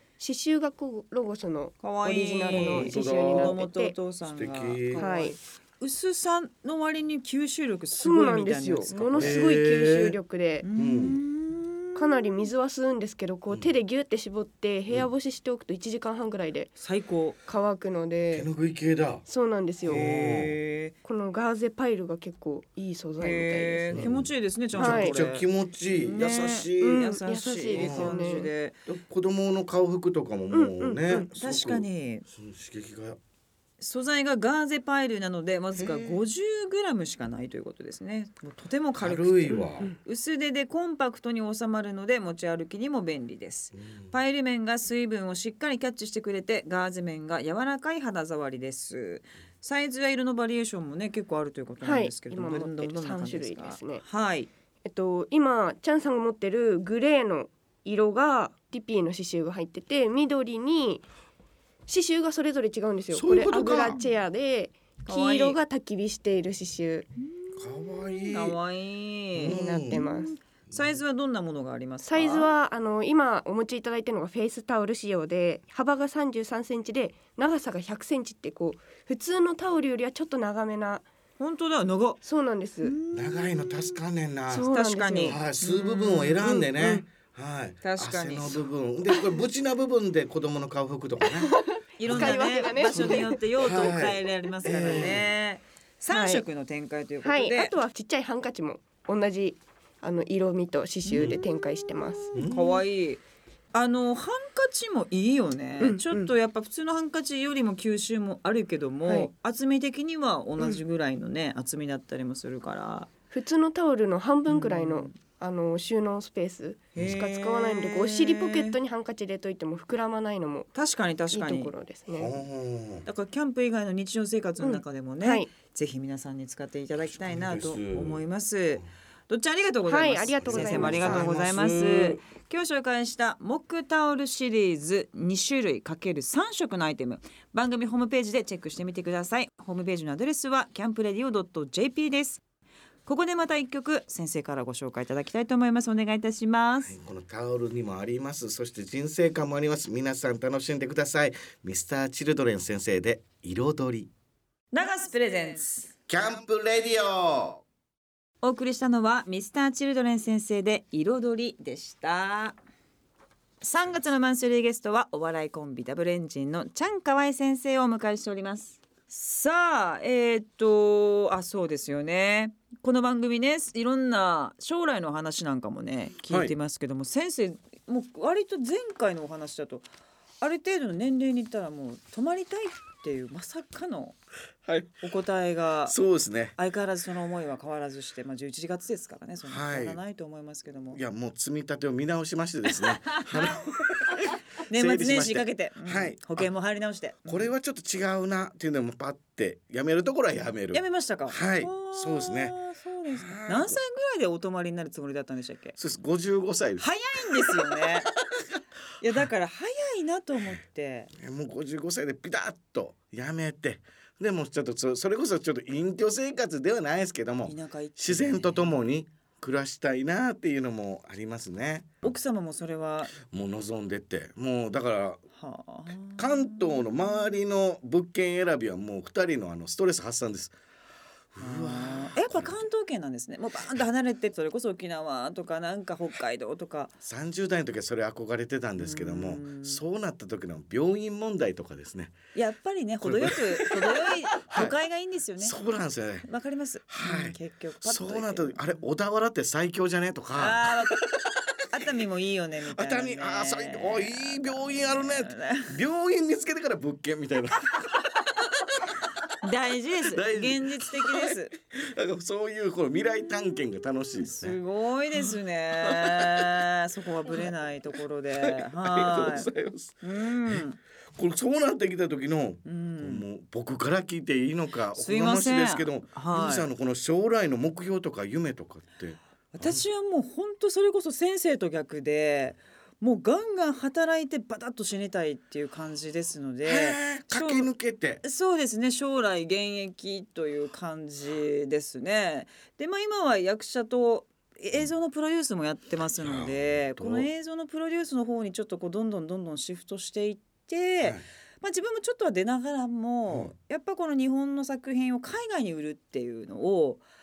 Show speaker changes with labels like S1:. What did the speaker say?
S1: 繍がこうロゴスの
S2: か
S1: オ
S2: わいい
S1: リジナルの刺繍に
S2: 子
S1: な
S2: 供
S1: っ
S2: とお
S1: てて
S2: 父さんが
S3: 素敵
S2: 可愛
S1: はい
S2: 薄さの割に吸収力す
S1: そう
S2: ご
S1: ないん
S2: み
S1: で
S2: たい
S1: す
S2: なや
S1: よ
S2: つか
S1: ものすごい吸収力で
S2: うーん
S1: かなり水は吸うんですけどこう手でギュって絞って部屋干ししておくと1時間半ぐらいで
S2: 最高
S1: 乾くので
S3: 手ぬぐい系だ
S1: そうなんですよ。
S2: へ
S1: このガーゼパイルが結構いい素材みたいで
S2: え
S1: す
S2: 気
S1: ね。
S2: 持ちいいですねちゃんとこ
S1: は
S3: め
S2: れ
S1: い
S3: っちゃ気持ちいい
S2: ね
S3: 優しい
S1: うん
S2: 優しい
S1: 優しいですよね
S2: 感じで
S3: 子供の顔服とかも
S1: うん
S3: もう
S1: うんう
S3: ね
S1: ん
S3: すごく
S2: 確かに
S3: その刺激が
S2: 素材がガーゼパイルなのでわずか
S3: へえ
S2: 50g しかないということですねもうとても軽く
S3: 軽いわ
S2: 薄手でコンパクトに収まるので持ち歩きにも便利です
S3: うん
S2: パイル面が水分をしっかりキャッチしてくれてガーゼ面が柔らかい肌触りですサイズや色のバリエーションもね結構あるということなんですけれども、ど
S1: はい今
S2: んど
S1: 持って
S2: ん
S1: る
S2: どんな感じですか
S1: 三種類です
S2: はい
S1: えっと今チャンさんが持ってるグレーの色がティピーの刺繍が入ってて緑に刺繍がそれぞれ違うんですよ。
S3: そういうこと
S1: れ
S3: か
S1: アグラチェアで
S2: かわい
S1: 黄
S2: い
S1: 色が焚き火している刺繍
S3: 可愛い
S2: かわいい、
S3: うん
S1: になってます。
S2: サイズはどんなものがありますか
S1: サイズはあの今お持ちいただいてるのがフェイスタオル仕様で幅が33センチで長さが100センチってこう普通のタオルよりはちょっと長めな
S2: 本当だ長っ
S1: そうなんです。
S3: 長いの助かんねんな。
S1: そうなんです
S2: 確
S1: よ
S2: かに
S3: はい、吸う部分を選んで
S1: うんう
S3: ね。はい。
S2: 確かに
S3: 汗の部分でこれブチな部分で子供の顔服 とかね。
S2: いろんな
S1: 使い分
S2: ね
S1: けがね
S2: 場所によって用途を変えられますから
S3: はい
S2: ね、三色の展開ということで、
S1: はい、あとはちっちゃいハンカチも同じあの色味と刺繍で展開してます。
S2: かわいいあのハンカチもいいよね、
S1: うん
S2: ちょっとやっぱ普通のハンカチよりも吸収もあるけども、
S1: はい
S2: 厚み的には同じぐらいのね、厚みだったりもするから
S1: 普通のタオルの半分くらいうの、
S2: ん
S1: あの収納スペースしか
S2: へー
S1: 使わないので、こうお尻ポケットにハンカチ入れといても膨らまないのも
S2: 確かに
S1: い
S2: 確
S1: い
S2: かに
S1: ところです
S3: お
S1: ね。
S3: ー
S2: だからキャンプ以外の日常生活の中でもね、
S1: はい、
S2: ぜひ皆さんに使っていただきたいなと
S3: そうです
S2: 思います。どっちありがとうございます。
S1: はいありがとうございます
S2: 先生もありがとうございま
S3: あ
S2: す
S3: りがとうござい。
S2: 今日紹介したモックタオルシリーズ2種類かける3色のアイテム、番組ホームページでチェックしてみてください。ホームページのアドレスはキャンプレディオドット JP です。ここでまた一曲先生からご紹介いただきたいと思います。お願いいたします。
S3: このタオルにもあります。そして人生観もあります。皆さん楽しんでください。ミスターチルドレン先生で彩り。
S2: ナガスプレゼンツ。
S3: キャンプレディオ。
S2: お送りしたのはミスターチルドレン先生で彩りでした3月のマンスリーゲストはお笑いコンビダブルエンジンのちゃんかわい先生をお迎えしておりますさあえーっとあそうですよねこの番組ねいろんな将来の話なんかもね聞いてますけども、先生もう割と前回のお話だとある程度の年齢にいったらもう泊まりたいっていうまさかの
S3: はい
S2: お答えが
S3: そうですね
S2: 相変わらずその思いは変わらずして、まあ、11月ですからねそんな
S3: はい
S2: 変わらないと思いますけども、
S3: いやもう積み立てを見直しましてです ね
S2: 年末年始かけて、うん
S3: はい
S2: 保険も入り直して
S3: これはちょっと違うなっていうのもパッてやめるところはやめる
S2: やめましたか
S3: はい
S2: あー
S3: そうですね
S2: そうですか
S3: はい
S2: 何歳ぐらいでお泊まりになるつもりだったんでしたっけ
S3: そうです55歳です
S2: 早いんですよ ねいやだから早いなと思って
S3: もう55歳でピタッとやめてでもうちょっとそそれこそちょっと隠居生活ではないですけども
S2: 田舎行って
S3: 自然とともに暮らしたいなっていうのもありますね
S2: 奥様もそれは
S3: もう望んでてもうだから
S2: はあ
S3: 関東の周りの物件選びはもう2人のあのストレス発散ですうわ
S2: あーやっぱ関東圏なんですねもうバーンと離れてそれこそ沖縄とかなんか北海道とか
S3: 30代の時はそれ憧れてたんですけども
S2: うん
S3: そうなった時の病院問題とかですね
S2: やっぱりね
S3: こ
S2: 程
S3: れ
S2: よ く程よい
S3: はい
S2: 都会がいいんですよね
S3: そうなんですよね
S2: わかります、
S3: はい
S2: うん結局パッと
S3: そうなった時あれ小田原って最強じゃねとか
S2: あーわか熱海もいいよねみたいな、ね、
S3: 熱海あー最高おいい病院あるね病院見つけてから物件みたいな
S2: 大事です
S3: 大事
S2: 現実的です
S3: なんかそういうこの未来探検が楽しいです
S2: す
S3: ね
S2: ごいです ね。そこはぶれないところで。
S3: あり
S2: は
S3: がとうございます
S2: い。うん。
S3: これそうなってきた時の
S2: うん。
S3: もう僕から聞いていいのか
S2: すいません
S3: おこがですけど、
S2: はい
S3: ゆうさんのこの将来の目標とか夢とかって
S2: 私はもう本当それこそ先生と逆で。もうガンガン働いてバタッと死にたいっていう感じですので。
S3: へー駆け抜けて
S2: そうですね将来現役という感じですね。でまあ今は役者と映像のプロデュースもやってますの
S3: いや
S2: で
S3: 本当
S2: この映像のプロデュースの方にちょっとこうどんどんどんどんシフトしていって、
S3: はい
S2: まあ、自分もちょっとは出ながらも、
S3: はい
S2: やっぱこの日本の作品を海外に売るっていうのを